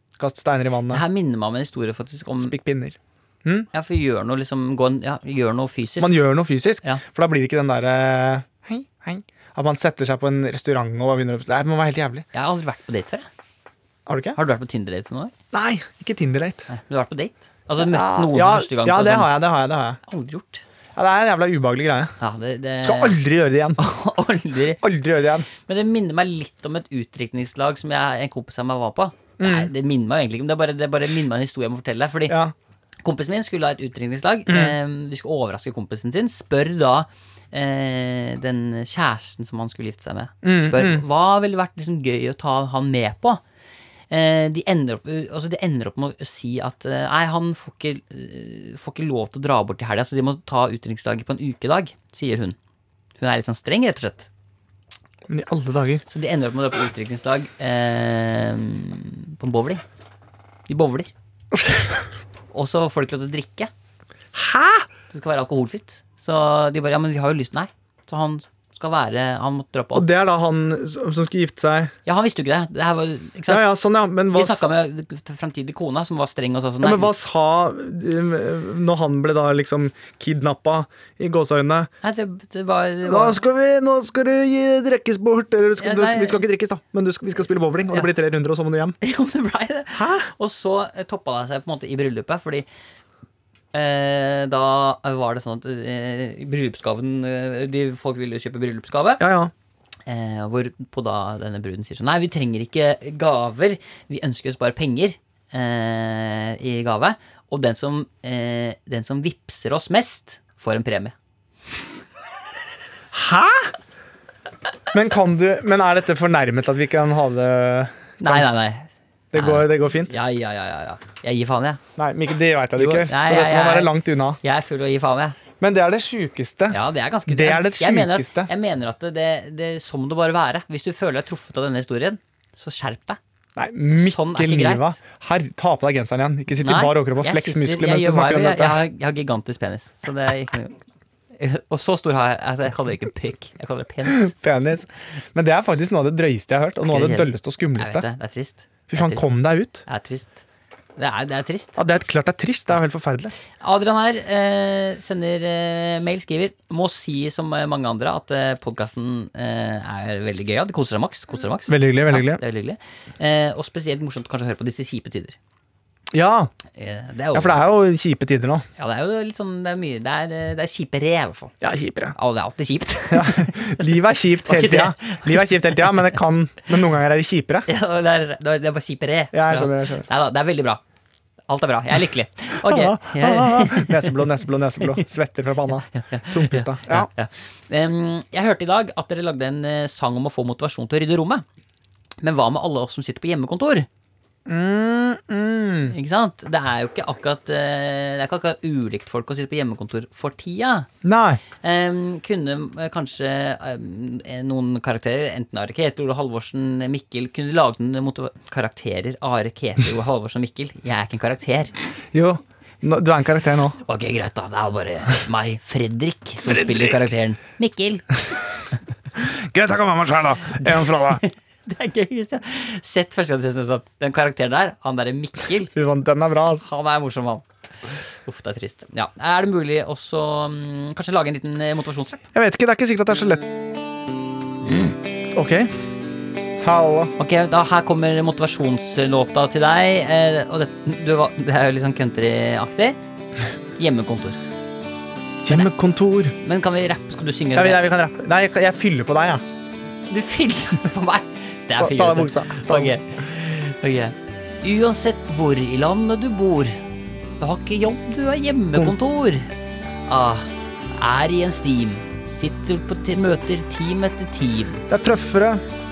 Kast steiner i Det vannet. her minner meg om en historie faktisk om Spikk pinner. Ja, for gjør noe liksom gå en, ja, Gjør noe fysisk. Man gjør noe fysisk, Ja. for da blir det ikke den derre Hei, hei. At man setter seg på en restaurant og begynner å Det må være helt jævlig. Jeg har aldri vært på date før, jeg. Har du ikke? Har du vært på Tinder-date noen gang? Nei, ikke Tinder-date. Nei. Du har vært på date? Altså møtt noen Ja, for første gang? ja, på det sånn- har jeg. det har jeg, det har jeg. Aldri gjort. Ja, det er en jævla ubehagelig greie. Ja, det, det... Skal aldri gjøre det igjen. aldri. Aldri gjøre det igjen. Men det minner meg litt om et utdrikningslag som jeg, en kompis av meg var på. Mm. Nei, det minner meg jo egentlig ikke om det, er bare, det bare minner meg en historie jeg må fortelle deg. Fordi Ja. kompisen min skulle ha et utdrikningslag. Eh, de skulle overraske kompisen sin. Spør da eh, den kjæresten som han skulle gifte seg med, Spør hva ville vært liksom gøy å ta han med på. Eh, de, ender opp, altså de ender opp med å si at eh, nei, han får ikke, eh, får ikke lov til å dra bort i helga, så de må ta utdrikningslaget på en ukedag, sier hun. Hun er litt sånn streng, rett og slett. Men i alle dager. Så de ender opp med å dra på utdrikningslag eh, på en bowling. De bowler. Og så får de ikke lov til å drikke. Hæ?! Det skal være alkoholfritt. Så de bare Ja, men vi har jo lyst. Nei. Så han skal være Han måtte dra på Og det er da han som som skulle gifte seg Ja, han visste jo ikke det. Det her var Ikke sant? Ja, ja, sånn, ja. Men hva, Vi snakka med framtidig kona, som var streng og sa sånn. ja, Nei, men hva sa eh, Når han ble da liksom kidnappa i gåseøynene nei det, det var, det Da var skal vi, nå skal du gi- drikkes bort Eller du skal, Ja, nei. vi skal ikke drikkes, da, men du skal, vi skal spille bowling, og det Ja. blir tre runder, og så må du hjem. Jo, det blei det. Og så eh, toppa det seg på en måte i bryllupet, fordi eh, da var det sånn at eh, bryllupsgaven eh, de, Folk ville jo kjøpe bryllupsgave. Ja, ja. Eh, hvorpå da denne bruden sier sånn Nei, vi trenger ikke gaver. Vi ønsker oss bare penger eh, i gave. Og den som, eh, den som vippser oss mest, får en premie. Hæ?! Men kan du Men er dette fornærmet at vi kan ha det Nei, nei, nei. Det går, det går fint? Ja, ja, ja. ja, ja. Jeg gir faen, jeg. Nei, Mikkel, det veit jeg du Jo, ikke. nei, Så dette jeg- må være jeg- langt unna. Jeg er full og gir faen, jeg. Men det er det sjukeste. Ja, det er ganske Det er det jeg mener at- sjukeste. Jeg mener at det, det, det som det bare være. Hvis du føler deg truffet av denne historien, så skjerp deg. Nei, Mikkel Sånn er ikke Niva. greit. Her, ta på deg genseren igjen. Ikke sitt i Nei, bar overkropp og jeg fleks sitter- muskler jeg mens gjør hva du snakker jeg om vil. dette. Jeg, har- jeg har gigantisk penis, så det er ikke noe Og så stor har jeg altså, Jeg kaller det ikke pikk, jeg kaller det penis. Penis. Men det er faktisk noe av det drøyeste jeg har hørt, og noe av det ikke det dølleste og Jeg vet skumleste. det. Det er trist. Fy faen, kom deg ut. Det er trist. Det er, det er trist. Ja, det er klart det er trist. Det er jo helt forferdelig. Adrian her eh, sender eh, mail, skriver Må si som eh, mange andre at eh, podkasten eh, er veldig gøy. Ja, det koser deg maks. Koser deg maks. Veldig hyggelig. veldig Ja, hyggelig. det er veldig hyggelig. Eh, og spesielt morsomt kanskje å høre på disse kjipe tider. Ja, Eh, det er ja, jo, for det er jo kjipe tider nå. ja, det er jo litt sånn Det er mye Det er, eh, det er kjipe rev, i hvert fall. Ja, kjipere. Ja, det er alltid kjipt. Livet er kjipt Var hele ikke tida. Livet er kjipt hele tida, men det kan Men noen ganger er det kjipere. Ja, det, er, det er- det er bare kjipe re. Ja, jeg skjønner, jeg skjønner. Neida, det er veldig bra. Alt er bra. Jeg er lykkelig. Ok. Ah, Jeg, ah, ah. Neseblå, neseblå, neseblå. Svetter fra panna. Tungpista. Ja. ja. Em, jeg hørte i dag at dere lagde en eh, sang om å få motivasjon til å rydde rommet. Men hva med alle oss som sitter på hjemmekontor? Ikke sant? Det er jo ikke akkurat, eh, det er ikke akkurat ulikt folk å sitte på hjemmekontor for tida. Nei. Em, kunne eh, kanskje em, eh, noen karakterer, enten Are Ketil og Halvorsen eh, Mikkel, kunne lage noen motiva- karakterer Are Ketil og Halvorsen Mikkel? Jeg er ikke en karakter. Jo. Nå- Du er en karakter nå. Ok, greit, da. Det er bare meg, Fredrik, som spiller karakteren Mikkel. Greit, jeg kan være meg sjøl, da. En fra deg. Det er gøy. hvis jeg- Sett første gang du ser sånn. Den karakteren der, han derre Mikkel, Fy faen, den er bra, altså. han er morsom, han. Uff, det er trist. Ja, Er det mulig også mm, kanskje lage en liten eh, motivasjonstrapp? Jeg vet ikke, det er ikke sikkert at det er så lett. Mm. Ok. Halla. Ok, da Her kommer motivasjonslåta til deg. Eh, og det, du, var- det er jo litt sånn countryaktig. Hjemmekontor. Hjemmekontor. Men kan vi rappe? Skal du synge? Ja, vi, nei, vi kan rappe. Nei, jeg, jeg fyller på deg, jeg. Du filmer på meg! Det Ta, er ta av fint. buksa. Ta av Ok. Ok. Uansett hvor i landet du bor, du har ikke jobb, du har hjemmekontor. Ah, er i en steam, sitter på te- møter team etter team. buksa. Det er tøffere.